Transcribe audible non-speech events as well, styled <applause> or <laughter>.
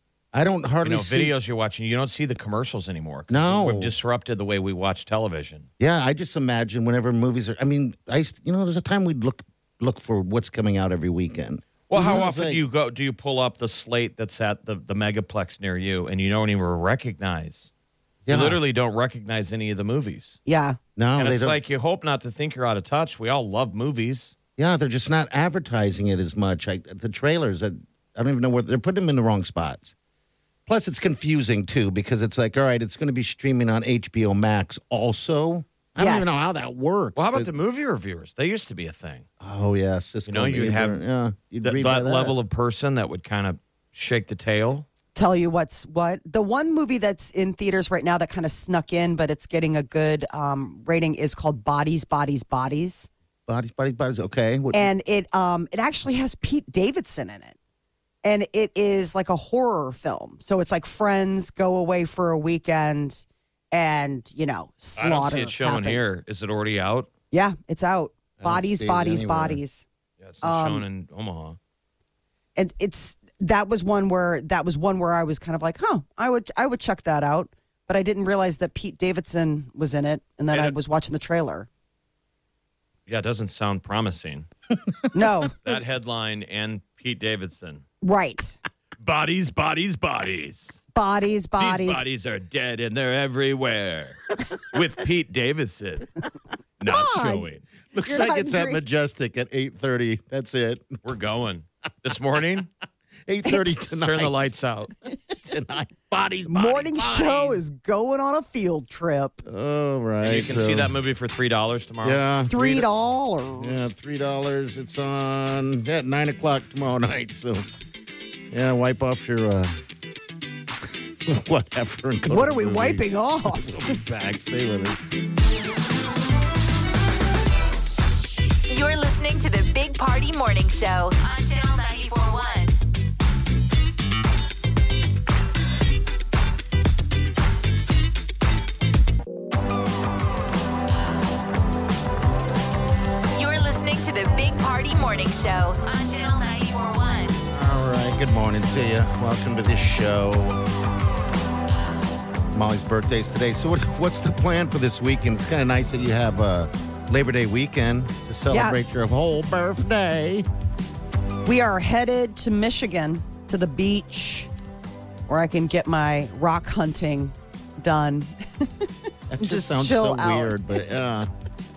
I don't you hardly know, see. videos you're watching. You don't see the commercials anymore. 'cause No. We've disrupted the way we watch television. Yeah, I just imagine whenever movies are. I mean, I used to- you know, there's a time we'd look look for what's coming out every weekend. Well, You know how what I'm often saying? do you go? Do you pull up the slate that's at the, the megaplex near you, and you don't even recognize? Yeah. You literally don't recognize any of the movies. Yeah. No, and they it's don't. like you hope not to think you're out of touch. We all love movies. yeah, they're just not advertising it as much. I, the trailers, I, I don't even know where they're putting them in the wrong spots. Plus, it's confusing too because it's like, all right, it's going to be streaming on HBO Max. Also, I don't Yes. even know how that works. Well, how about But- the movie reviewers? They used to be a thing. Oh yes, Cisco You know, and you'd Ebert, have yeah, you'd That, read by that level of person that would kind of shake the tail. tell you what's what. The one movie that's in theaters right now that kind of snuck in, but it's getting a good um, rating is called Bodies, Bodies, Bodies, bodies, bodies, bodies. Okay, what, and it um, it actually has Pete Davidson in it, and it is like a horror film. So it's like friends go away for a weekend, and you know I slaughter. don't see it showing happens. here. Is it already out? Yeah, it's out. I don't Bodies, see it bodies, anywhere. bodies. Yeah, it's not Um, shown in Omaha. and it's that was one where that was one where I was kind of like, huh, I would I would check that out, but I didn't realize that Pete Davidson was in it, and then And I it- was watching the trailer. Yeah, it doesn't sound promising. No, That headline and Pete Davidson. right? Bodies, bodies, bodies. Bodies, bodies. These bodies are dead and they're <laughs> everywhere. With Pete Davidson. Not Why? showing. <laughs> Looks You're like not it's at hungry. Majestic at 8.30. That's it. <laughs> We're going. This <laughs> morning, 8.30 <laughs> just tonight. turn the lights out. Tonight. Bodies, bodies, Morning show is going on a field trip. All right. And you can so- see that movie for $3 tomorrow. Yeah. Three dollars. Yeah, three dollars. It's on at nine o'clock tomorrow <laughs> night. So, yeah, wipe off your uh, <laughs> whatever. And go What to are we the movie. wiping off? Back, stay with it. You're listening to the Big Party Morning Show on Channel 941. You're listening to the Big Party Morning Show on Channel 941. All right. Good morning to you. Welcome to this show. Molly's birthday's today. So, what, what's the plan for this weekend? It's kind of nice that you have uh, Labor Day weekend to celebrate your whole birthday. we are headed to Michigan to the beach, where I can get my rock hunting done. That Just just sounds chill so out. weird, but yeah.